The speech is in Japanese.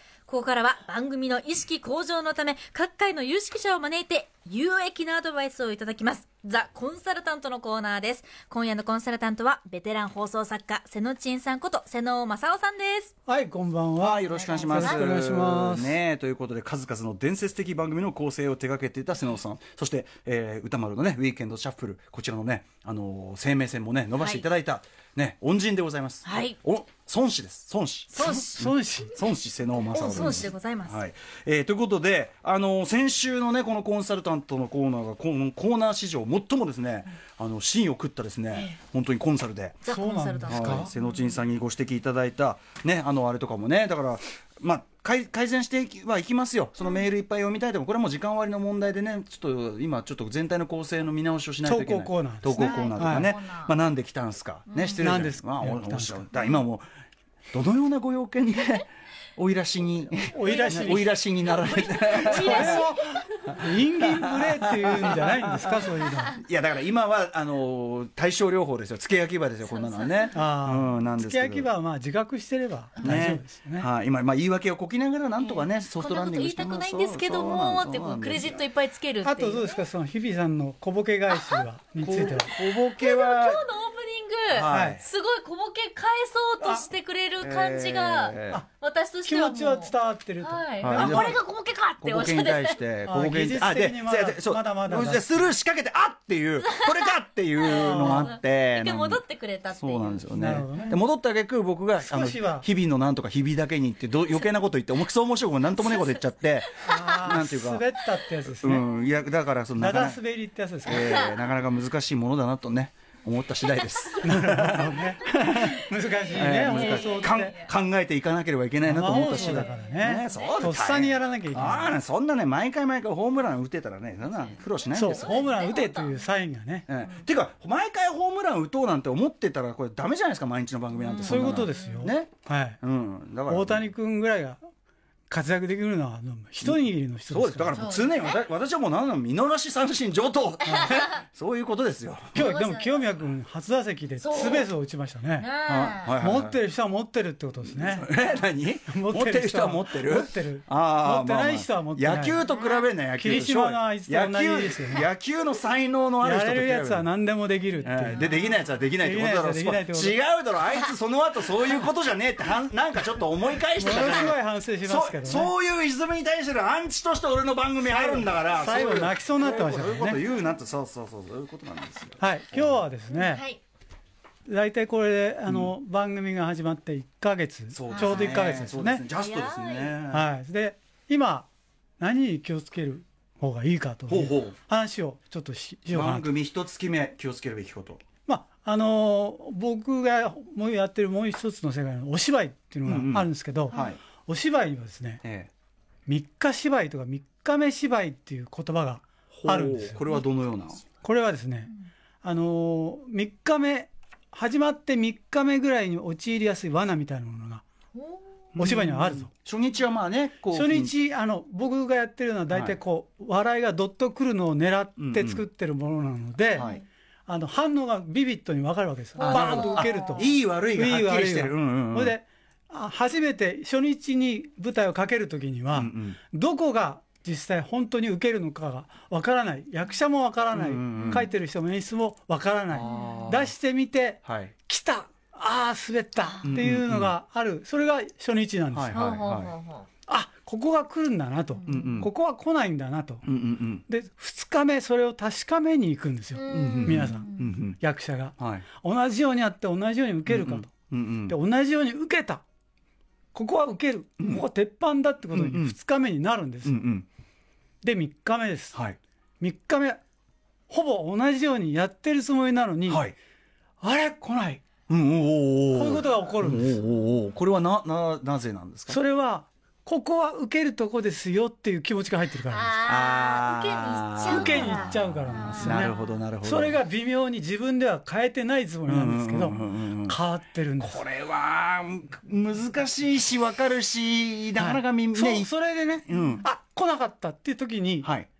ここからは番組の意識向上のため各界の有識者を招いて有益なアドバイスをいただきますザ・コンサルタントのコーナーです今夜のコンサルタントはベテラン放送作家瀬野珍さんこと瀬野正夫さんですはい、こんばんは。はい、よろしくお願いします。よろしくお願いします。ねえということで、数々の伝説的番組の構成を手掛けていた瀬野さん、そして、えー歌丸のね、ウィーケンドシャッフル、こちらのね、あのー生命線もね、伸ばしていただいた、ね、恩人でございます。はいお、孫子です、孫子。孫子孫子。孫子瀬能正夫孫子でございますはいえーということで、あのー先週のねこのコンサルタントのコーナーがこのコーナー史上最もですね、あの芯を食ったですね、本当にコンサルで。ザ・コンサルタンそうトなんですかはい瀬野陳さんにご指摘いただいた、ね、あのあれとかもね、だから、まあ、改改善していきはいきますよ、そのメールいっぱい読みたいでも、これはもう時間割の問題でね、ちょっと今、ちょっと全体の構成の見直しをしないといけな投い、稿コーナーですね投稿コーナーとかね、はいまあ、なんで来たんすか、ね、失礼じゃないですか、まあ、なんおで来たんすかおだから今もう、どのようなご用件で おいらしに、おいらしにおいらしになられて、これを、インギンプレーっていうんじゃないんです か、そういうの。いや、だから今はあの対症療法ですよ、つけ焼き場ですよ、こんなのはね。あうんなんあ、です付けけ焼どき場はまあ自覚してれば大丈夫ですよね。はい、今、まあ、言い訳をこきながら、なんとかね、ソフこトんなこランとデ言ィングいしてたまくすないんですけどもってそうなこうんですクレジットいっぱいつけるっていうあとどうですか、その日比さんの小ボケ返しは、については。小ボケ今日はのオープニング、はいすごい小ボケ返そうとしてくれる感じが、えー私とし気ては持もうちは伝わってると。はい、はいあでこれが小ボケかって小おボっケしゃっに対てして、あ小ボケに技術的にまだあでそうまだまだそうじゃあスルー仕掛けて、あっていう、これかっていうのがあって。で戻っなんてくれたっていうそうなんですよなるほどね。ねで戻った挙句僕が、あの、少しは日々のなんとか日々だけにって、ど余計なこと言って、おもくそ面白くもなんともねえこと言っちゃって、ああなんていうか滑ったってやつですうね。ん、いや、だから、その、なだかだな滑りってやつですか。えーなかなか難しいものだなとね、思った次第です。 難しいえね、ー放難し送いっかんて。考えていかなければいけないなと思ったし生放送だからねそうだとっさにやらなきゃいけないああそんなね毎回毎回ホームラン打てたらねそんな苦労しないんそう、ですよホームラン打てというサインがね。ええていうか毎回ホームラン打とうなんて思ってたらこれダメじゃないですか毎日の番組なんてそういうことですすよ。ねはい。うんだから大谷君ぐらいが活躍できるのはうん一握りの人そうでですすだかからら常に私私はもう何なの見逃し三振上 等そういうことですよ今日でも清宮君初打席でツーベースを打ちましたねねえはいはいは持いってる人は持ってるってことですねえ何持ってる人は持ってる持ってるああ持ってない人は持ってない野球と比べんな野球霧島のあいつと同じですよね野球野球の才能のあるや人とれ比べるるやつは何でもできるっていうえーでできないやつはできないってことだろできないやつはできないってこと違うだろあいつその後そういうことじゃねえってはんなんかちょっと思い返してもたじのゃないすごい反省しますけどそうねそういう泉に対するアンチとして俺の番組入るんだから最後そういう泣きそうになってましたからねそういうこと言うなってそうそうそうそういうことなんですよはい今日はですはねい大体これであの番組が始まって1か月ちょうど1か月ですよねジャストですねはい、で今何に気をつける方がいいかとほいうほうう話をちょっとししようかな番と、組一月目気をつけるべきことまああのー僕がもうやってるもう一つの世界のお芝居っていうのがあるんですけど、うんうんはいお芝居にはですねええ3日芝居とか3日目芝居っていう言葉があるんですほようこれはどのようなこれはですね、あのー、3日目始まって3日目ぐらいに陥りやすい罠みたいなものがお芝居にはあると。初日はまあねこう初日あの僕がやってるのは大体こう、笑いがどっとくるのを狙って作ってるものなので、はいあの反応がビビッドに分かるわけですよあバーンと受けると。いい悪いがはっきりしていい悪いるがうんうんうんそれであ初めて初日に舞台をかける時には、うんうんどこが実際本当に受けるのかが分からない役者も分からない、うんうんうん書いてる人も演出も分からないあー出してみてはい来たあー滑ったっていうのがある、それが初日なんですよ。はいほうほうほうほうあここが来るんだなと、んうんここは来ないんだなと、うんうんで2日目それを確かめに行くんですよ、うん皆さうんんうん役者がうんはい同じようにやって同じように受けるかと、うんうんで同じように受けたここは受ける、ここは鉄板だってことにうんうん2日目になるんです、うんうんで3日目です、はい3日目ほぼ同じようにやってるつもりなのに、はいあれ来ないうんおーおーおーこういうことが起こるんですおーおーおーこれはなななぜなんですかそれはここは受けるとこですよっていう気持ちが入ってるからなんであすあーー受受けけにに行行っっちちゃゃううかかららななんんでですすねね。なるほどなるほどそれが微妙に自分では変えてないつもりなんですけど、うんうんうんうん変わってるんです。これは難しいし分かるしなかなかみんはいねそうそれでね、うんあ来なかったっていう時に、はい